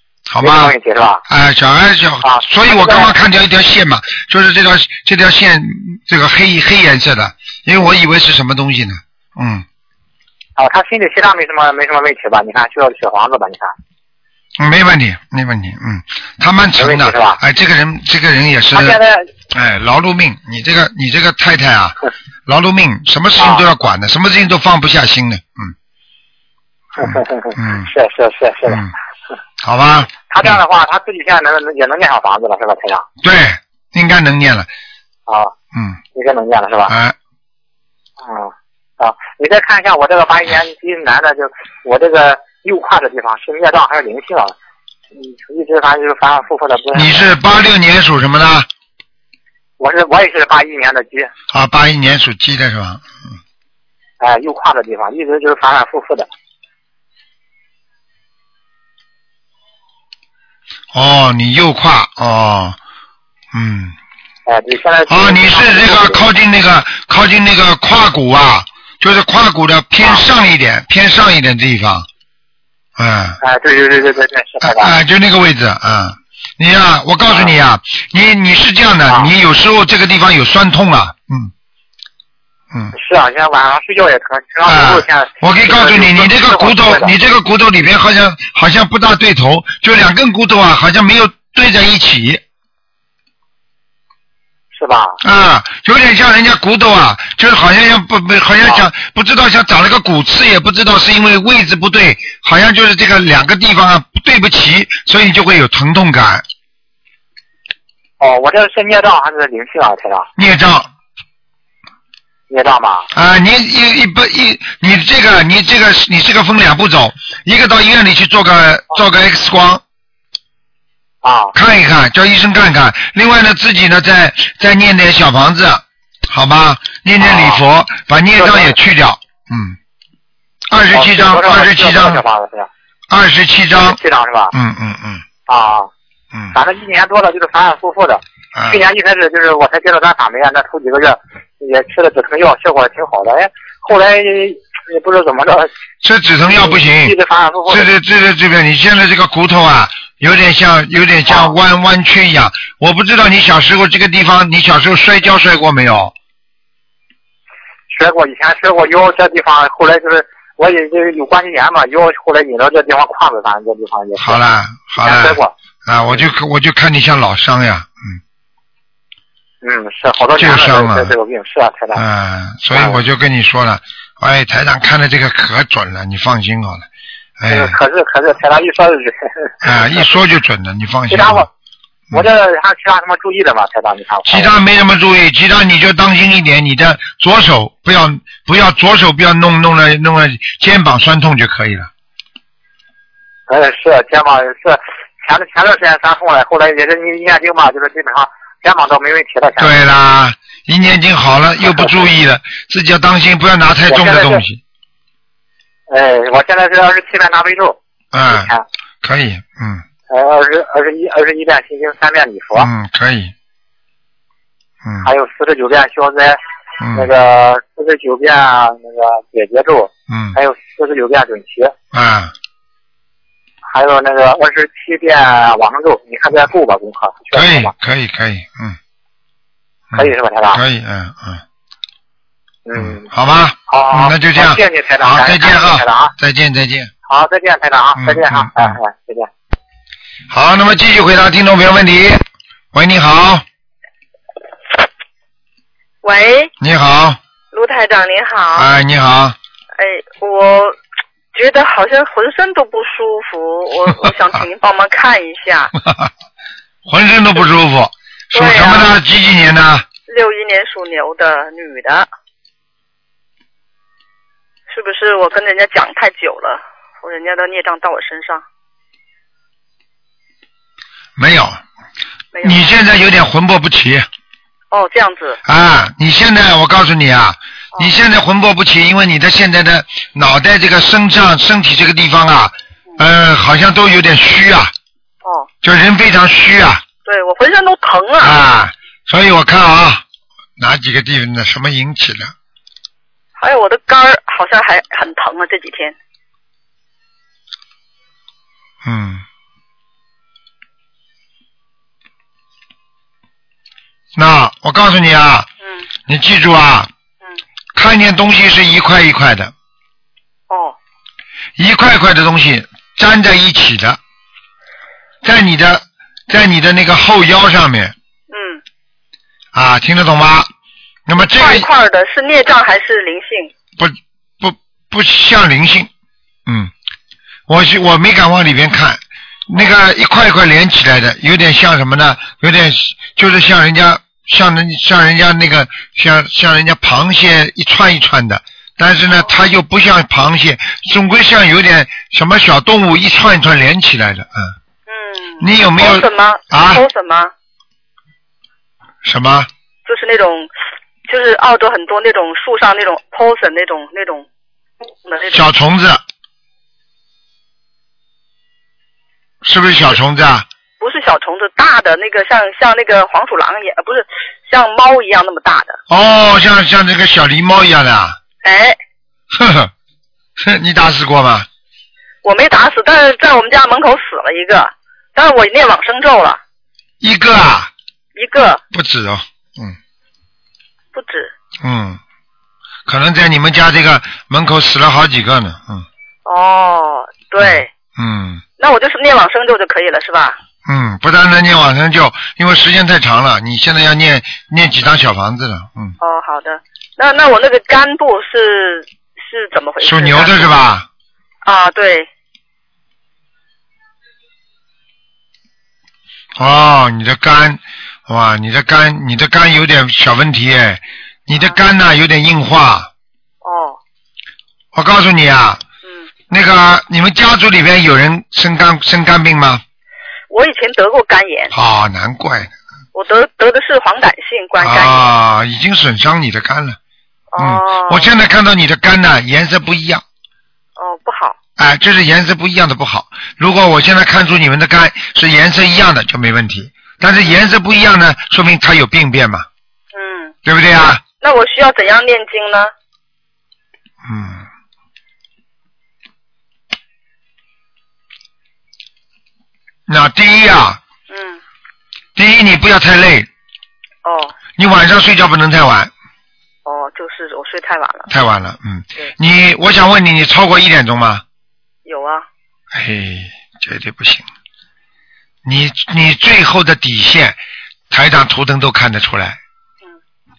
好没什么吗？问题是吧？啊，小孩小，啊所以我刚刚看到一条线嘛，就是这条这条线，这个黑黑颜色的，因为我以为是什么东西呢？嗯啊，他心里其他没什么没什么问题吧？你看需要小房子吧？你看，嗯，没问题，没问题，嗯，他蛮沉没问的题是吧，哎，这个人这个人也是他，现在哎，劳碌命，你这个你这个太太啊，劳碌命，什么事啊情都要管的，什么事情都放不下心的，是嗯嗯是是是的，嗯，好吧， 他这样的话，他自己现在能能也能念上房子了是吧？台长，对，应该能念了，啊，嗯，应该能念了是吧？哎，嗯，啊，你再看一下我这个八一年一男的，就我这个右胯的地方是孽障还是灵性啊？嗯，一直反正就是反反复复的，不是。你是八六年属什么的？我是我也是八一年的鸡，啊，八一年属鸡的是吧？哎、右胯的地方一直就是反反复复的。哦，你右胯哦，嗯，哎、对，现在哦，你是这个靠近那个靠近那个胯骨啊，就是胯骨的偏上一点，偏上一点地方，嗯，啊、哎、啊对对对对对对，是的吧？啊就那个位置，嗯，你呀、我告诉你呀、你你是这样的，啊你有时候这个地方有酸痛啊，嗯，嗯。是啊，现在晚上睡觉也疼，平常不啊够现在。我可以告诉你，你这个骨头，你这个骨头里边好像好像不大对头，就两根骨头啊，好像没有对在一起。是吧？啊，有点像人家骨头啊，就是好像像不不，好像像不知道像长了个骨刺，也不知道是因为位置不对，好像就是这个两个地方啊对不齐，所以你就会有疼痛感、哦，我这是孽障还是灵性啊，台长？孽障孽障吧？啊。你一一不一，你这个你这个你这个分两步走，一个到医院里去做个做个 X 光啊，看一看，叫医生看看。另外呢，自己呢再再念点小房子，好吧？念念礼佛，把孽障也去掉。嗯，二十七章，二十七章小。房子是吧？二十七章。七张是吧？嗯嗯嗯啊，嗯反正一年多了，就是反反复复的。啊去年一开始就是我才接触咱法门啊，那头几个月也吃了止疼药，效果挺好的。哎，后来也不知道怎么着，这止疼药不行，一直反反复复这的。这这这这边你现在这个骨头啊，有点像有点啊像弯弯曲一样。我不知道你小时候这个地方，你小时候摔跤摔过没有？学过以前学过腰这地方，后来就是我也就是有关节炎嘛，腰后来引到这地方胯子，反正这地方也是好啦好以前摔啦过。啊，我就我就看你像老伤呀，嗯，是好多年旧伤了，了这这个病是啊，太嗯大。啊，所以我就跟你说了，哎，台长看的这个可准了，你放心好了，哎嗯，可是可是，太大一说就是，啊，一说就准了，你放其心他好我了。我这还有其他什么注意的吗？太大，你看我其他没什么注意，其他你就当心一点，你的左手不要不要左手不要弄弄了弄了肩膀酸痛就可以了。呃，是肩膀是前段前段时间伤痛了，后来也是念念经嘛，就是基本上肩膀倒没问题了。现在对啦，一念经好了又不注意了，自己要当心，不要拿太重的东西。哎，我现在是二十七遍大悲咒，嗯，看，可以，嗯呃，二十二十一二十一遍心经，三遍礼佛，嗯，可以，嗯还有四十九遍消灾，那嗯个四十九遍那个解结咒，嗯还有四十九遍准提，啊，还有那个二十七遍往生咒，你看这够吧功课？嗯可以吗？可以可以，嗯，可以是吧，台长？可以，嗯嗯嗯嗯，，好吧，好好嗯好，那就这样好谢谢你，台长，好，感再恩见台长啊啊，，再见再见。好，再见，台长啊，再见啊，哎嗯嗯嗯哎，再见。好，那么继续回答听众朋友问题。喂，你好，喂，你好，卢台长您好，哎，你好， 哎，我觉得好像浑身都不 舒服，我我想请您帮忙看一下。浑身都不舒服，属啊什么的？几几年的？六一年属牛的女的，是不是我跟人家讲太久了，我人家的孽障到我身上？没有。没有。你现在有点魂魄不齐哦，这样子啊！你现在我告诉你啊，你现在魂魄不齐，因为你的现在的脑袋这个身上、身体这个地方啊，呃，好像都有点虚啊，哦，就人非常虚啊对我浑身都疼啊。啊！所以我看啊，哪几个地方呢？什么引起的？还有我的肝儿好像还很疼啊，这几天。嗯，那我告诉你啊，嗯你记住啊，嗯，看见东西是一块一块的，哦一块块的东西粘在一起的，在你的在你的那个后腰上面嗯，啊，听得懂吗？那么这块个块的是孽障还是灵性？不不不像灵性，嗯，我是我没敢往里边看，那个一块一块连起来的，有点像什么呢？有点就是像人家像人像人家那个像像人家螃蟹一串一串的，但是呢，它又不像螃蟹，总归像有点什么小动物一串一串连起来的，嗯，嗯，你有没有抽什么？啊抽什么？什么？就是那种，就是澳洲很多那种树上那种 poison 那种那种的那种小虫子，是不是小虫子啊？不是小虫子，大的那个像像那个黄鼠狼一样，呃不是像猫一样那么大的。哦，像像这个小狸猫一样的啊，哎，呵呵，哼，你打死过吗？我没打死，但是在我们家门口死了一个，但是我念往生咒了，一个啊，一个不止哦，嗯不止。嗯，可能在你们家这个门口死了好几个呢，嗯哦，对，嗯那我就是念往生咒就可以了，是吧？嗯，不单单念往生咒，因为时间太长了，你现在要念念几张小房子了，嗯，哦，好的。那那我那个肝部是是怎么回事？属牛的是？吧？啊，对，哦，你的肝，哇，你的肝，你的肝有点小问题哎，你的肝呐、有点硬化，哦，我告诉你啊，嗯，那个你们家族里边有人生肝生肝病吗？我以前得过肝炎，啊、难怪呢我得得的是黄疸性冠肝炎。啊，已经损伤你的肝了。哦嗯，，我现在看到你的肝呢，颜色不一样，哦不好。哎，这是颜色不一样的不好。如果我现在看出你们的肝是颜色一样的，就没问题。但是颜色不一样呢，说明它有病变嘛，嗯，对不对啊？那我需要怎样念经呢？嗯。那第一啊，嗯，第一你不要太累，哦你晚上睡觉不能太晚，哦，就是我睡太晚了。太晚了，嗯对。你，我想问你，你超过一点钟吗？有啊，哎，绝对不行！你你最后的底线，台长图腾都看得出来。嗯。